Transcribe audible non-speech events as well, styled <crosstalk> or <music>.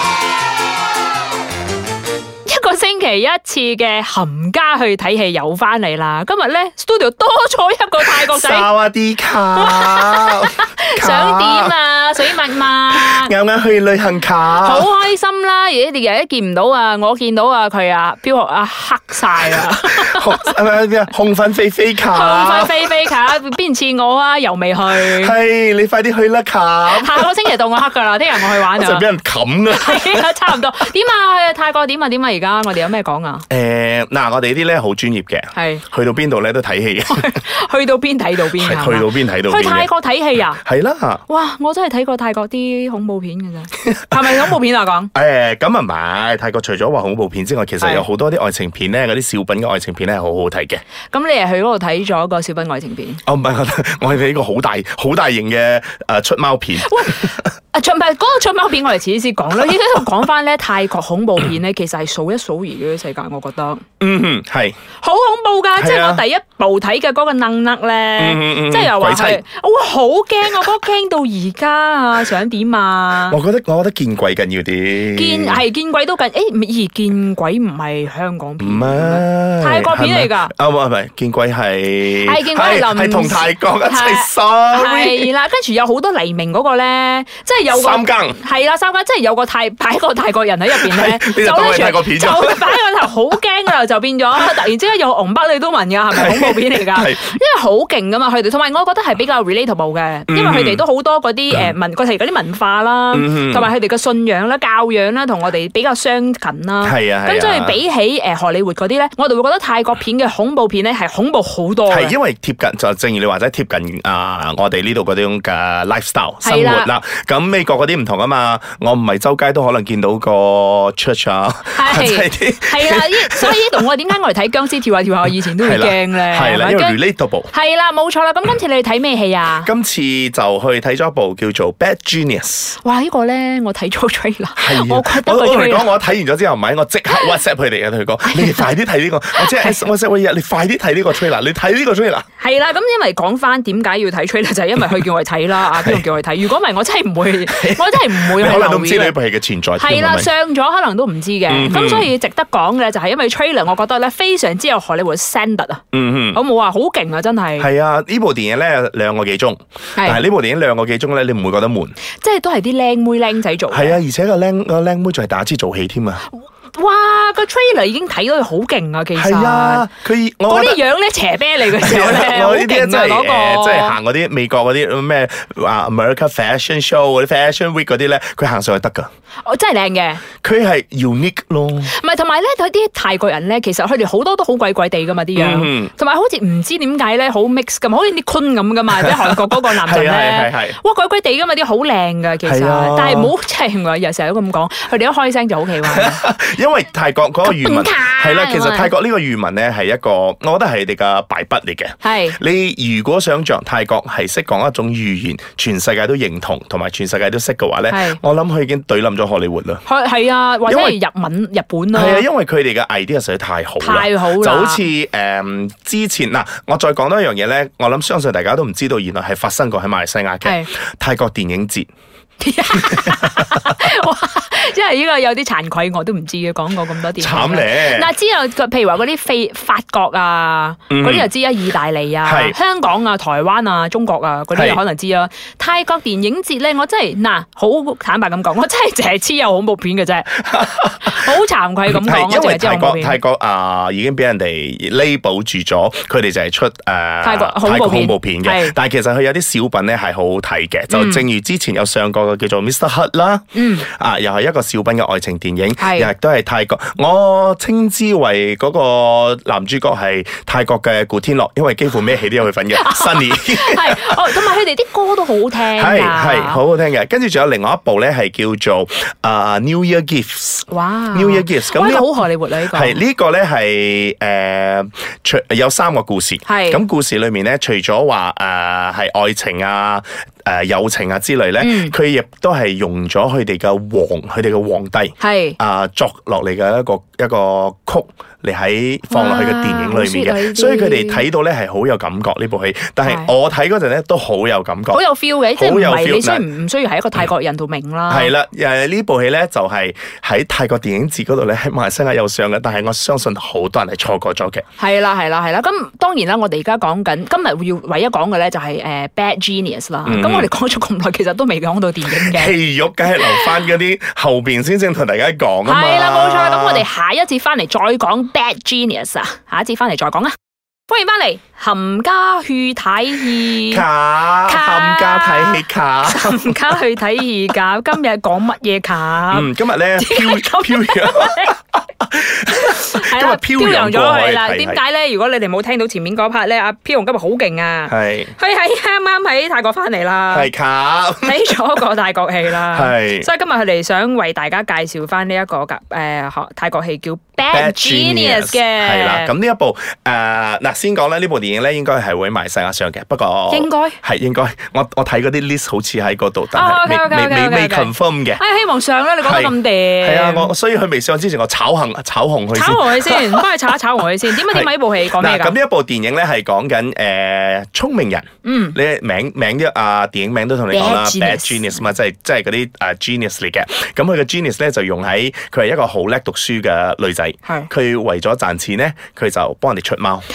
一個星期一次嘅冚家去睇戲又翻嚟啦！今日咧 studio 多咗一個泰國 <laughs> 仔，沙瓦迪 <laughs> 卡，啊想點啊？水蜜 <laughs> 嘛，啱啱去旅行好卡，開心啦！而家你日日見唔到啊，我見到啊佢啊，彪學啊黑晒 <laughs> 啊，紅係咪咩啊紅粉肥肥咁快卡，飛飛卡，邊似我啊？又未去，啊係你快啲去啦卡，下個星期到我黑噶啦，聽日我去玩我就啊俾！人冚啦。係啊，差唔多。點啊？去泰國點啊？點啊？而家我哋有咩講啊？誒嗱，我哋呢啲咧好專業嘅，係去到邊度咧都睇 <laughs> 戲嘅，去到邊睇到邊係啊？去到邊睇到邊去泰嘅，國睇戲啊！係啦。哇！我真係睇過泰國啲恐怖片嘅咋，係咪恐怖片啊？講誒咁啊唔係，泰國除咗話恐怖片之外，其實係有好多啲愛情片咧，嗰啲小品嘅愛情片咧，好好睇嘅。咁你係去嗰度睇咗個小品愛情 <laughs> 片？哦，唔係，我係睇一個好大好大型嘅誒出 <laughs> 貓片。啊，長拍嗰個長跑片我哋遲啲先 <laughs> 講啦。依家喺度講翻咧，泰國恐怖片咧其實係數一數二嘅世界，我覺得嗯哼，係。好恐怖㗎！即係係啊我第一部睇嘅嗰個楞楞咧嗯嗯，嗯即係又話鬼係妻，我好驚啊！嗰個驚到而家啊，想 <laughs> 點啊？我覺得我覺得見鬼緊要啲。見係見鬼都緊，誒唔而見鬼唔係香港唔片。係泰國片嚟㗎係咪啊唔係唔係，見鬼係係見鬼係臨係同泰國一係齊 sorry 係啦，跟住有好多黎明嗰個咧，即係有個三更係啦，三間即係有個泰 <laughs> 擺個泰國人喺入邊咧，係你就當佢咧泰國片啊就咗擺個頭好驚㗎啦，就變咗突然之間有紅北你都問㗎，係咪 <laughs> 恐怖片嚟㗎？係因為好勁㗎嘛，佢哋同埋我覺得係比較 relatable 嘅，因為佢哋都好多嗰啲誒文，佢哋嗰啲文化啦，嗯同埋佢哋嘅信仰啦、教養啦，同我哋比較相近啦。係啊係啊咁所以比起誒荷里活嗰啲咧，我哋會覺得泰國片嘅恐怖片咧係恐怖好多係嘅。因為貼近就正如你話齋貼近啊我哋呢度嗰種嘅 lifestyle 生係啦活啦，咁美國嗰啲唔同啊嘛，我唔係周街都可能見到個 church 啊，係即係啲係 <laughs> 啦，依所以呢度我點解我哋睇僵屍跳下跳下，我以前都會係啦驚咧，係啦，咪因為跟 relatable。係啦，冇錯啦。咁今次你哋睇咩戲啊？今次就去睇咗一部叫做《Bad Genius》。哇！呢個咧，我睇咗 trailer，係我哎啊覺，得我個我同你講， trailer 我睇完咗之後，唔係我即刻 WhatsApp 佢哋嘅，啊同佢講，你哋快 <laughs> 啲睇呢個，我即係 WhatsApp 我日，你快啲睇呢個 trailer，你睇呢個 trailer，係啦。咁因為講翻點解要睇 trailer，就係因為佢叫我哋睇啦，啊阿邊個叫我哋睇？如果唔係，我真係唔會， <laughs> 我真係唔會你去可能都留唔意知呢嘅。部戲嘅存在係添。係啦，咪上咗可能都唔知嘅，嗯咁所以值得講嘅就係因為 trailer，我覺得咧非常之有荷里活 standard 啊，嗯好冇啊，好勁啊，真嗯，係，係啊，呢部電影咧兩個幾鐘，但係係呢部電影兩個幾鐘咧，你唔會覺得悶。即係都係啲靚妹靚仔做嘅。係啊，而且個靚個靚妹仲係打支做戲添啊。哇！個 trailer 已經睇到佢好勁啊，其實。係啊，佢我嗰覺啲 <laughs> 得。樣咧斜啤嚟嘅時候咧，好 <laughs> 我呢啲真勁啊係嗰誒，即係個。行嗰啲美國嗰啲咩啊 America Fashion Show 嗰啲 Fashion Week 嗰啲咧，佢行上去得㗎。哦，真係靚嘅，佢係 unique 咯。唔係同埋咧，佢啲泰國人咧，其實佢哋好多都好鬼鬼地噶嘛啲樣嗯，同埋好似唔知點解咧，好 mix 咁，好似啲 kun 咁噶 <laughs> 嘛，即係韓國嗰個男仔係係係咧係，哇鬼鬼地噶嘛啲好靚噶其實係啊，但係唔好即 <laughs> 係我又成日都咁講，佢哋一開聲就好奇怪， <laughs> 因為泰 <laughs> 國嗰個漁民咁變態係啦，其實喂泰國呢個漁民咧係一個，我覺得係你哋嘅敗筆嚟嘅。係你如果想像泰國係識講一種語言，全世界都認同，同埋全世界都識嘅話咧係，我諗佢已經對冧咗荷里活啦。佢係啊，或者因係為日文日本係啊，咯，因為佢哋嘅 idea 實在太好啦，太好啦就好似誒、嗯之前嗱，我再講多一樣嘢咧，我諗相信大家都唔知道，原來係發生過喺馬來西亞嘅係泰國電影節。 <laughs> 哇！因為呢個有啲慚愧，我都唔知嘅講過咁多電影慘咧嗱，之後譬如話嗰啲非法國啊，嗯嗰啲就知啊，意大利啊、係香港啊、台灣啊、中國啊嗰啲就係可能知啊。泰國電影節咧，我真係嗱，好坦白咁講，我真係淨係知有恐怖片嘅 <laughs> 啫，好慚愧咁講，係我因淨為係知有泰恐怖國泰片。國啊、已經俾人哋 label 住咗，佢哋就係出誒、呃泰國恐怖片國恐怖片係嘅。但係其實佢有啲小品咧係好好睇嘅，就正如之前有上過嘅叫做 Mr. Hut 啦，嗯，啊又係一個小品嘅愛情電係影，亦都係泰國。我稱之為嗰個男主角係泰國嘅古天樂，因為幾乎咩戲都有佢份 <laughs> 嘅 Sunny。係哦，同埋佢哋啲歌都好好聽啊㗎係係好好聽嘅，跟住仲有另外一部咧係叫做啊、New Year Gifts。哇 New Year Gifts，咁哇呢好荷里活啊啦呢個係呢個咧係誒，除有三個故事。係咁故事裏面咧，除咗話誒係愛情啊、誒友情啊之類咧，嗯佢亦都係用咗佢哋嘅皇，佢哋嘅皇帝係啊作落嚟嘅一個一個曲嚟喺放落去嘅電影裏哇好 sweet 啊呢面啲嘅，所以佢哋睇到咧係好有感覺呢部戲。但係係我睇嗰陣咧都好有感覺好。有 feel 嘅，即係唔好有係 feel，你需唔唔需要係一個泰國人同明啦？係啦，誒呢部戲咧就係喺泰國電影節嗰度咧喺馬來西亞有上嘅，但係我相信好多人係錯過咗嘅。係啦，係啦，係啦。咁當然啦，我哋而家講緊今日要唯一講嘅咧就係誒 Bad Genius 啦。嗯咁我哋講咗咁耐，其實都未講到電影嘅。戲肉 <laughs> 梗係留翻嗰啲後邊先正同大家講啊嘛。係啦，冇錯。咁我哋下一節翻嚟再講 Bad Genius 啊，下一節翻嚟再講啊。歡迎翻嚟，冚家去睇 <laughs> 戲，卡卡冚家睇戲卡。冚家去睇戲㗎。今日講乜嘢㗎？嗯，今日 <laughs> 咧飄飄係啦，今飄日飄揚揚咗過佢啦。係係點解咧？如果你哋冇聽到前面嗰 part 咧，阿飄揚今日好勁啊！係佢喺啱啱喺泰國翻嚟啦。係卡睇咗個泰國戲啦，係所以今日佢哋想為大家介紹翻呢一個嘅誒學泰國戲叫 Bad Bad Genius 嘅，係啦。咁呢一部誒嗱，先講咧，呢部電影咧應該係會賣世界上嘅，不過應該係應該我我睇嗰啲 list 好似喺嗰度，但哦係未 OK，OK，OK，未未未 OK confirm 嘅。哎希望上啦，你講得咁掂，係啊，我所以佢未上之前，我炒行炒紅佢炒先。紅佢 <laughs> 先，幫佢炒一炒紅佢先。點解點解呢部戲講咩嗱，咁㗎？呢一部電影咧係講緊誒聰明人。嗯，你名名啲啊電影名都同你講啦 Bad ，bad Genius genius 嘛，即係即係嗰啲啊 genius 嚟嘅。咁佢嘅 genius 咧就用喺佢係一個好叻讀書嘅女仔，係啊佢為咗賺錢咧，佢就幫人哋出貓，